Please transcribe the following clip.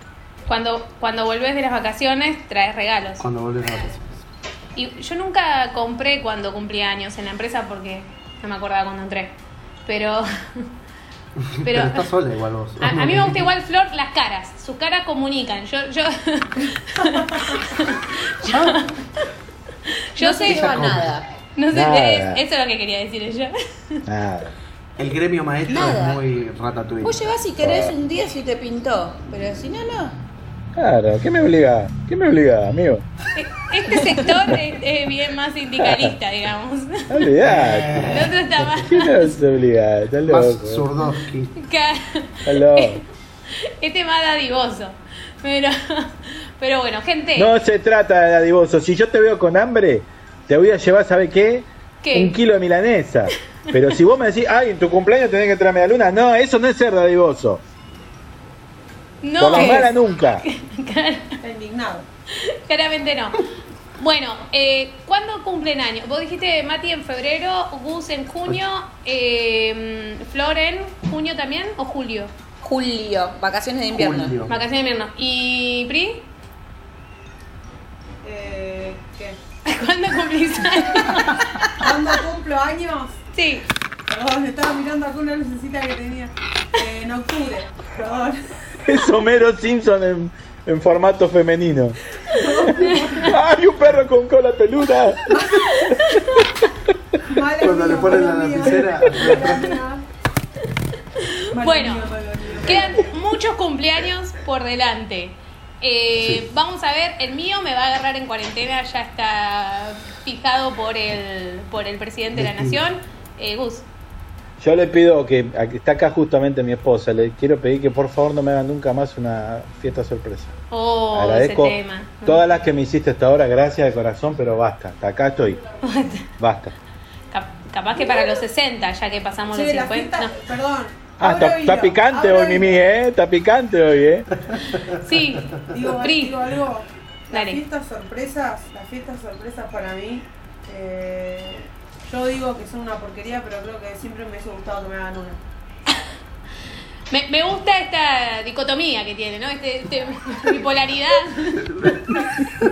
Cuando, cuando volvés de las vacaciones, traes regalos. Cuando vuelves a la oficina. Y yo nunca compré cuando cumplí años en la empresa porque no me acordaba cuando entré. Pero Pero, Pero- estás sola igual vos. a, a mí me gusta igual Flor las caras. Sus caras comunican. Yo, yo, yo No sé se lleva nada. No sé, Nada. es- eso es lo que quería decir yo. El gremio maestro Nada. es muy ratatouille. Vos llevas si querés un día si te pintó, pero si no, no. Claro, ¿qué me obliga? ¿Qué me obliga, amigo? E- Este sector es, es bien más sindicalista, digamos. Olvidate. El otro está más. ¿Qué nos obliga? Está Más loco. Zurdowski. ca- Está loco. Este más dadivoso. Pero, pero bueno, gente. No se trata de dadivoso. Si yo te veo con hambre, te voy a llevar, ¿sabe qué? ¿Qué? Un kilo de milanesa. Pero si vos me decís, ay, en tu cumpleaños tenés que traerme la luna, no, eso no es ser dadivoso. no Por la es- mala nunca. Está indignado. Claramente no. Bueno, eh, ¿cuándo cumplen años? Vos dijiste Mati en febrero, Gus en junio, eh, Flor en junio también o julio. Julio, vacaciones de invierno. Julio. Vacaciones de invierno. ¿Y Pri? Eh, ¿Qué? ¿Cuándo cumplís años? ¿Cuándo cumplo años? Sí. Perdón, estaba mirando acá una lucecita que tenía. Eh, en octubre. Perdón. Es Homero Simpson en, en formato femenino. ¡Ay, un perro con cola peluda! Cuando le ponen la lapicera. Bueno, quedan muchos cumpleaños por delante. Eh, Vamos a ver, el mío me va a agarrar en cuarentena, ya está fijado por el, por el presidente de la Destino. nación. Eh, Gus, Yo le pido que, a- está acá justamente mi esposa, le quiero pedir que por favor no me hagan nunca más una fiesta sorpresa. oh, Agradezco ese tema. todas las que me hiciste hasta ahora, gracias de corazón, pero basta, hasta acá estoy. Basta. Cap- capaz que para los 60, ya que pasamos Che, los la 50. no. Perdón. Ah, está, está picante hoy, Mimi, ¿eh? Está picante hoy, ¿eh? Sí, Digo, Pri. digo algo. Las Dale. fiestas sorpresas, las fiestas sorpresas para mí, eh, yo digo que son una porquería, pero creo que siempre me hubiese gustado que me hagan una. Me, me gusta esta dicotomía que tiene, ¿no? Este, este bipolaridad.